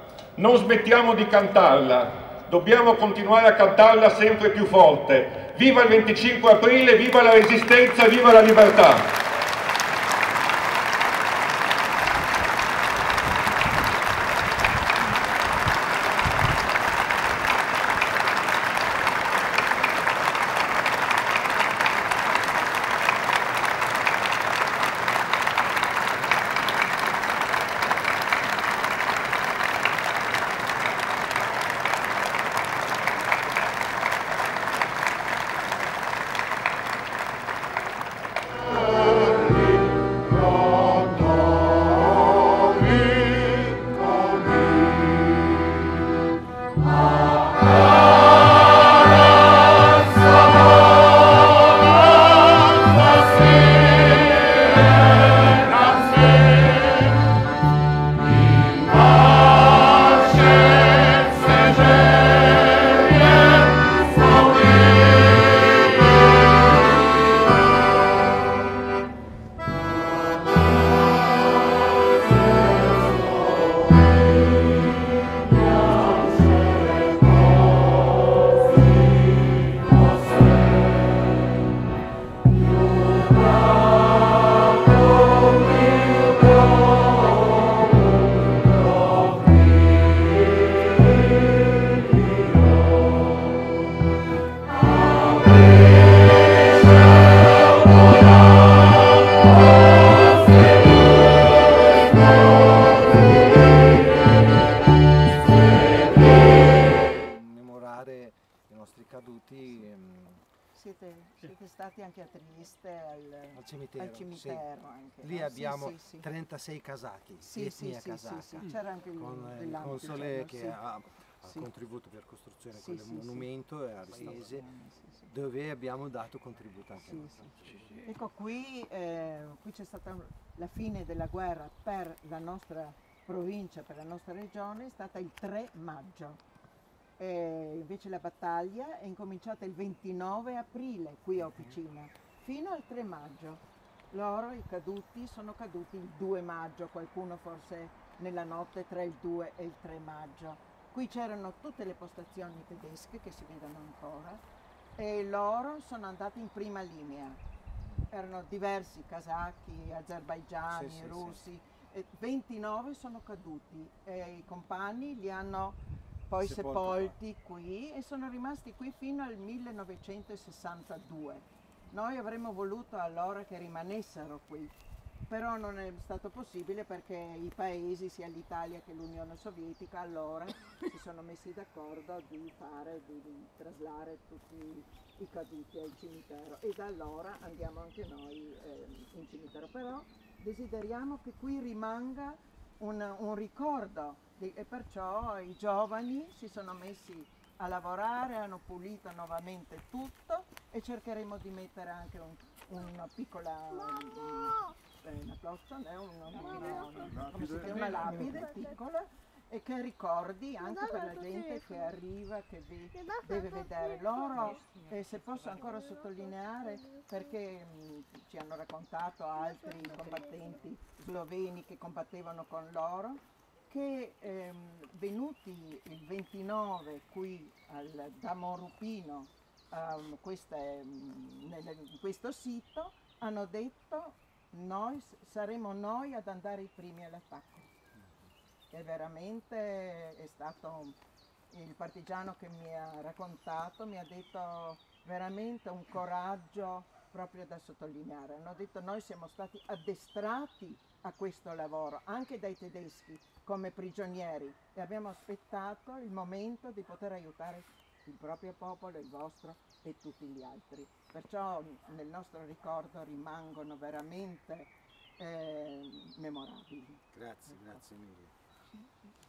Non smettiamo di cantarla, dobbiamo continuare a cantarla sempre più forte. Viva il 25 aprile, viva la resistenza, viva la libertà! Stati anche a Trieste al, al cimitero. Al cimitero sì. anche, Lì no? abbiamo sì, sì, 36 casacchi, sì, etnia sì, casacca. Sì, C'era anche il, con il console che ha, ha sì. contributo per costruzione sì, quel monumento e a paese dove abbiamo dato contributo anche noi. Ecco qui, eh, qui c'è stata la fine della guerra per la nostra provincia, per la nostra regione, è stata il 3 maggio eh, invece la battaglia è incominciata il 29 aprile qui a Opicina, fino al 3 maggio. Loro, i caduti, sono caduti il 2 maggio, qualcuno forse nella notte tra il 2 e il 3 maggio. Qui c'erano tutte le postazioni tedesche che si vedono ancora e loro sono andati in prima linea. Erano diversi casacchi, azerbaigiani, sì, sì, russi, sì. 29 sono caduti e i compagni li hanno poi sepolti qui e sono rimasti qui fino al 1962. Noi avremmo voluto allora che rimanessero qui, però non è stato possibile perché i paesi, sia l'Italia che l'Unione Sovietica, allora si sono messi d'accordo di fare, di, di traslare tutti i caduti al cimitero e da allora andiamo anche noi eh, in cimitero. Però desideriamo che qui rimanga un, un ricordo e perciò i giovani si sono messi a lavorare, hanno pulito nuovamente tutto e cercheremo di mettere anche un, una piccola um, una una, una, una, una lapide. piccola e che ricordi anche per la gente che arriva, che deve vedere loro, e se posso ancora sottolineare, perché mh, ci hanno raccontato altri combattenti sloveni che combattevano con loro, che ehm, venuti il 29 qui al, da Monrupino um, queste, nel, in questo sito hanno detto noi saremo noi ad andare i primi all'attacco e veramente è stato il partigiano che mi ha raccontato mi ha detto veramente un coraggio proprio da sottolineare hanno detto noi siamo stati addestrati a questo lavoro anche dai tedeschi come prigionieri e abbiamo aspettato il momento di poter aiutare il proprio popolo, il vostro e tutti gli altri. Perciò nel nostro ricordo rimangono veramente eh, memorabili. Grazie, grazie mille.